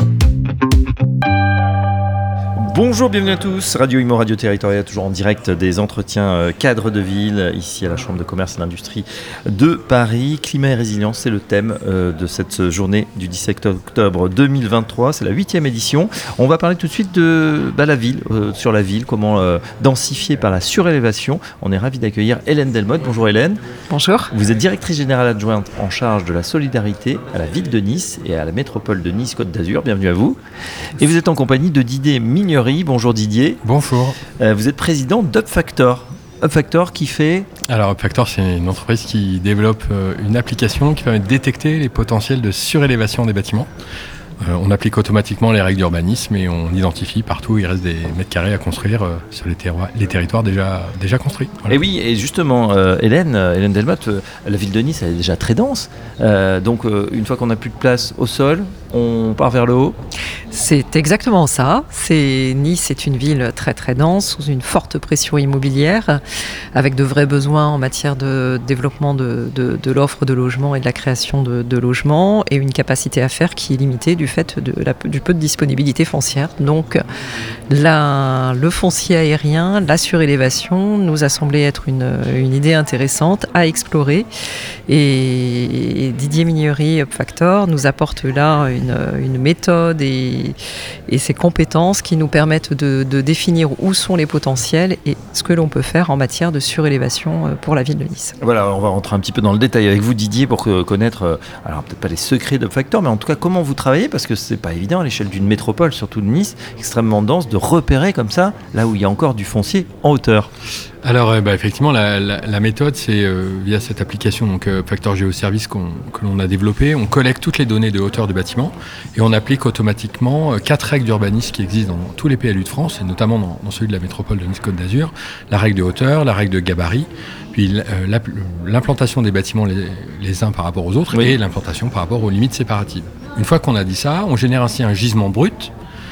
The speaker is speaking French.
Bonjour, bienvenue à tous. Radio Imo, Radio Territoria, toujours en direct des entretiens euh, cadres de ville, ici à la Chambre de commerce et d'industrie de Paris. Climat et résilience, c'est le thème euh, de cette journée du 17 octobre 2023. C'est la huitième édition. On va parler tout de suite de bah, la ville, euh, sur la ville, comment densifier par la surélévation. On est ravi d'accueillir Hélène Delmotte. Bonjour Hélène. Bonjour. Vous êtes directrice générale adjointe en charge de la solidarité à la ville de Nice et à la métropole de Nice-Côte d'Azur. Bienvenue à vous. Et vous êtes en compagnie de Didier Bonjour Didier. Bonjour. Euh, vous êtes président d'UpFactor. UpFactor qui fait Alors UpFactor c'est une entreprise qui développe euh, une application qui permet de détecter les potentiels de surélévation des bâtiments. Euh, on applique automatiquement les règles d'urbanisme et on identifie partout où il reste des mètres carrés à construire sur les, les, territoires déjà, déjà construits. Et oui, et justement, euh, Hélène, Hélène Delmotte, la ville de Nice, elle est déjà très dense. donc, une fois qu'on n'a plus de place au sol, on part vers le haut C'est exactement ça. Nice est une ville très très dense, sous une forte pression immobilière, avec de vrais besoins en matière de développement de, l'offre de logement et de la création de, logements, et une capacité à faire qui est limitée du fait du peu de disponibilité foncière. Donc le foncier aérien, la surélévation nous a semblé être une, une idée intéressante à explorer. Et, Didier Mignery Factor nous apporte là une, une méthode et, et, ses compétences qui nous permettent de, de, définir où sont les potentiels et ce que l'on peut faire en matière de surélévation euh, pour la ville de Nice. Voilà, on va rentrer un petit peu dans le détail avec vous Didier pour connaître, euh, alors peut-être pas les secrets de Factor, mais en tout cas comment vous travaillez parce que c'est pas évident à l'échelle d'une métropole, surtout de Nice, extrêmement dense, de repérer comme ça là où il y a encore du foncier en hauteur. Alors euh, bah, effectivement, la, méthode, c'est euh, via cette application, donc euh, Factor Geoservice que l'on a développé. On collecte toutes les données de hauteur du bâtiment et on applique automatiquement quatre règles d'urbanisme qui existent dans tous les PLU de France et notamment dans, celui de la métropole de Nice-Côte d'Azur. La règle de hauteur, la règle de gabarit, puis l'implantation des bâtiments les, uns par rapport aux autres et l'implantation par rapport aux limites séparatives. Une fois qu'on a dit ça, on génère ainsi un gisement brut